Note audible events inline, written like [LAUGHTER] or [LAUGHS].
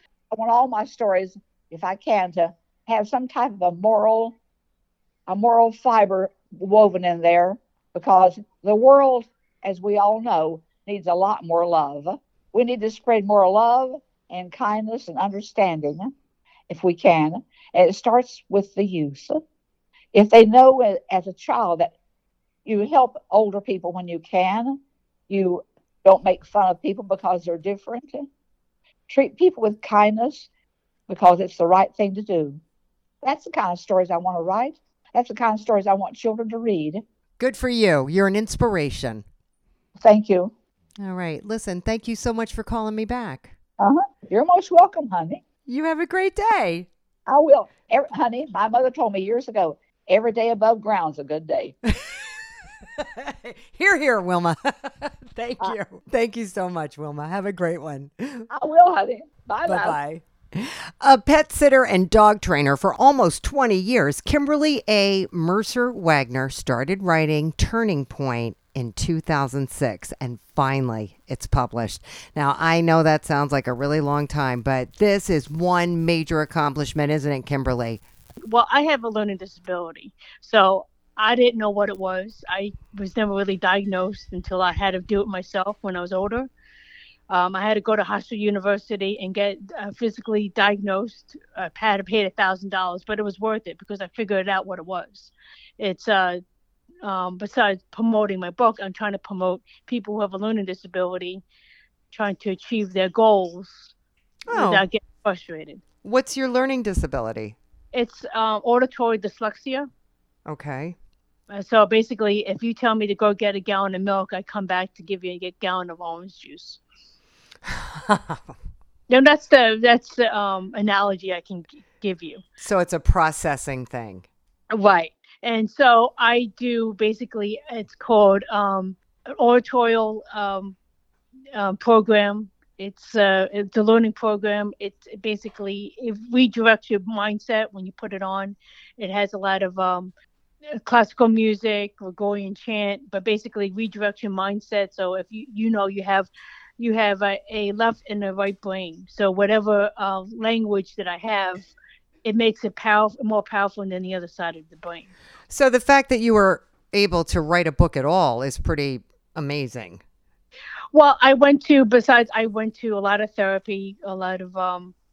I want all my stories, if I can, to have some type of a moral, a moral fiber woven in there, because the world, as we all know, needs a lot more love. We need to spread more love and kindness and understanding, if we can. And it starts with the youth. If they know as a child that you help older people when you can, you don't make fun of people because they're different. Treat people with kindness. because it's the right thing to do. That's the kind of stories I want to write. That's the kind of stories I want children to read. Good for you. You're an inspiration. Thank you. All right. Listen, thank you so much for calling me back. Uh huh. You're most welcome, honey. You have a great day. I will. Every, honey, my mother told me years ago every day above ground's a good day. [LAUGHS] here, here, Wilma. [LAUGHS] Thank you. Uh, Thank you so much, Wilma. Have a great one. I will, honey. Bye bye. Bye. A pet sitter and dog trainer for almost 20 years, Kimberly A. Mercer Wagner started writing Turning Point in 2006, and finally it's published. Now, I know that sounds like a really long time, but this is one major accomplishment, isn't it, Kimberly? Well, I have a learning disability, so I didn't know what it was. I was never really diagnosed until I had to do it myself when I was older. Um, I had to go to Hofstra University and get uh, physically diagnosed. I had to pay a thousand dollars, but it was worth it because I figured out what it was. It's uh, um, besides promoting my book, I'm trying to promote people who have a learning disability, trying to achieve their goals oh. without getting frustrated. What's your learning disability? It's uh, auditory dyslexia. Okay. So basically, if you tell me to go get a gallon of milk, I come back to give you a gallon of orange juice. [LAUGHS] no, that's the that's the um, analogy I can give you. So it's a processing thing, right? And so I do basically. It's called um, an oratorial um, um, program. It's uh, it's a learning program. It's basically it redirects your mindset when you put it on. It has a lot of um, classical music, Gregorian chant, but basically redirect your mindset. So if you you know you have you have a, a left and a right brain. So whatever uh, language that I have, it makes it powerful, more powerful than the other side of the brain. So the fact that you were able to write a book at all is pretty amazing. Well, I went to besides I went to a lot of therapy, a lot of um,